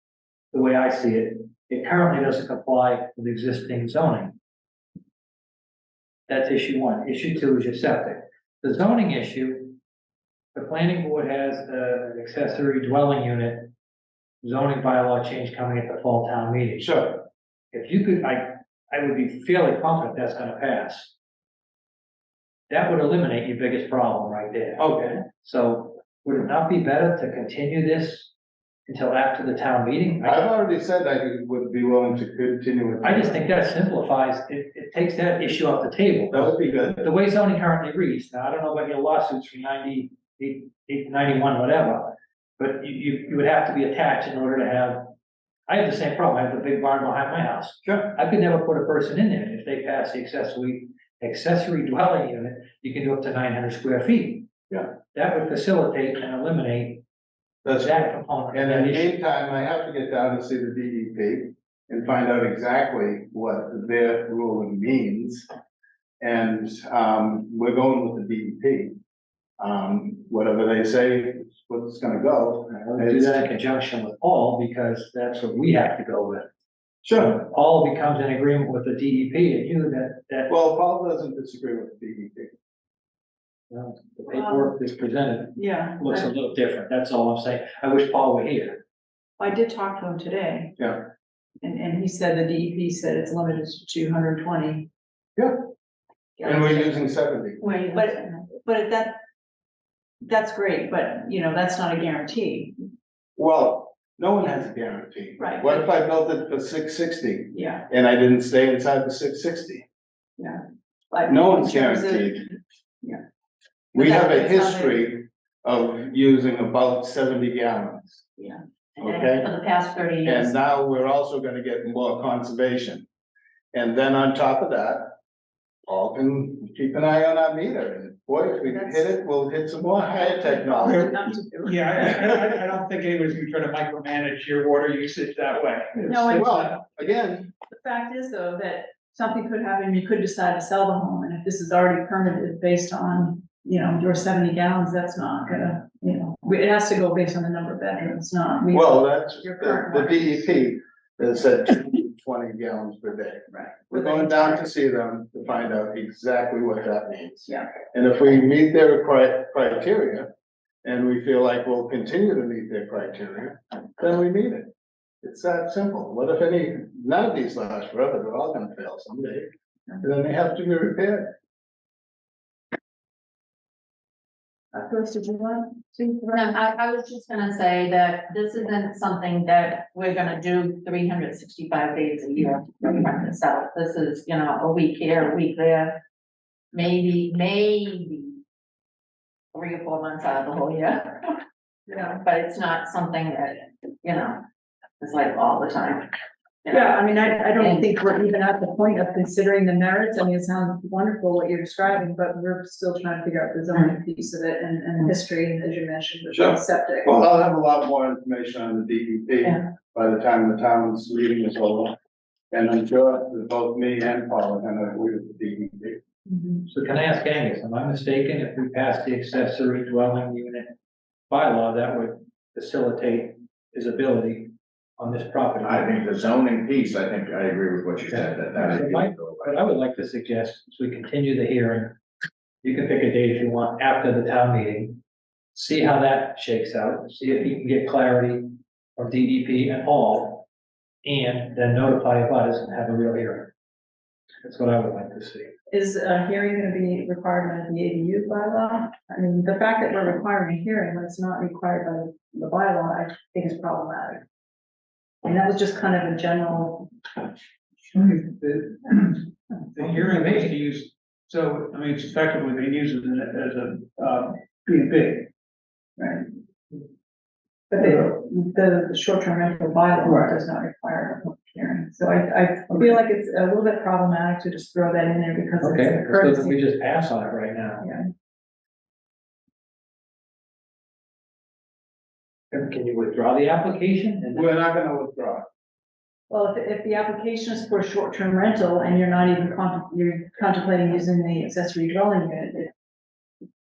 the way I see it, it currently doesn't comply with existing zoning. That's issue one. Issue two is your septic. The zoning issue, the planning board has uh, an accessory dwelling unit zoning bylaw change coming at the fall town meeting. So if you could, I, I would be fairly confident that's gonna pass. That would eliminate your biggest problem right there. Okay. So would it not be better to continue this until after the town meeting? I I've already said I would be willing to continue with. I just think that simplifies, it, it takes that issue off the table. That would be good. The way zoning currently reads, now, I don't know about your lawsuits from ninety, eight, eight, ninety-one, whatever, but you, you, you would have to be attached in order to have, I have the same problem, I have the big barn behind my house. Sure. I could never put a person in there, if they pass the accessory, accessory dwelling unit, you can do up to nine hundred square feet. Yeah. That would facilitate and eliminate That's, that component. and in That the issue. meantime, I have to get down to see the DEP and find out exactly what their ruling means. And, um, we're going with the DEP. Um, whatever they say, is what's gonna go. I would Do that in conjunction with all, because that's what we have to go with. Sure. all becomes an agreement with the DEP and you that, that Well, Paul doesn't disagree with the E DEP. well, uh, the paperwork that's presented Yeah, looks a little different. That's all I'm saying. I wish Paul were here. I did talk to him today. Yeah. And, and he said the DEP said it's limited to two hundred and twenty. Yeah. And we're using seventy. Wait, but, but if that, that's great, but, you know, that's not a guarantee, Well, no one has a guarantee. Right. What if I built it for six sixty yeah. and I didn't stay inside the six sixty? but No one's in terms of- guaranteed. yeah. We But have a that's not history of using about seventy gallons. Yeah. Okay, the past thirty and now we're also gonna get more conservation. And then on top of that, all can keep an eye on our meter, and boy, if we That's- hit it, we'll hit some more higher technology. Enough to do. Yeah, I- I, I, I don't think anybody's gonna try to micromanage your water usage that way. No, I- Well, again, The fact is though, that something could happen, you could decide to sell the home, and if this is already permitted based on, you know, your seventy gallons, that's not gonna, you know, we- it has to go based on the number of bedrooms, not. we- well, that's Your the, current the one. DEP that said twenty gallons per day. Right. We're going down to see them to find out exactly what that means. Yeah. And if we meet their cri- criteria, and we feel like we'll continue to meet their criteria, then we meet it. It's that simple. What if any, none of these last forever, they're all gonna fail someday, and then they have to be repaired. Uh, Bruce, did you want to? No, I, I was just gonna say that this isn't something that we're gonna do three hundred sixty-five days a year from front to south. This is, you know, a week here, a week there. Maybe, maybe three or four months out of the whole year, you know, but it's not something that, you know, it's like all the time. you know? Yeah, I mean, I, I don't And- think we're even at the point of considering the merits. I mean, it sounds wonderful what you're describing, but we're still trying to figure out the zoning piece of it and, and history, as you mentioned, with the Sure. septic. Well, I'll have a lot more information on the DEP Yeah. by the time the town's meeting is over. And I'm sure that both me and Paul are gonna agree with the E DEP. Mhm. So can I ask Angus, am I mistaken if we pass the accessory dwelling unit bylaw that would facilitate his ability on this property? I think the zoning piece, I think I agree with what you said, that that Okay. is. But I would like to suggest, as we continue the hearing, you can pick a date if you want after the town meeting. See how that shakes out, see if you can get clarity from DDP and all, and then notify abutters and have a real hearing. That's what I would like to see. Is a hearing gonna be required by the ADU bylaw? I mean, the fact that we're requiring a hearing when it's not required by the bylaw, I think is problematic. And that was just kind of a general. The the hearing they used, use, so, I mean, it's effectively, they use it as a, uh, B and B. Right. But the, the short-term rental bylaw does not require a public hearing, so I, I feel like it's a little bit problematic to just throw that in there because it's Okay, a so then courtesy. we just pass on it right now. Yeah. And Can you withdraw the application and We're not gonna withdraw. Well, if, if the application is for a short-term rental and you're not even con, you're contemplating using the accessory dwelling unit, it-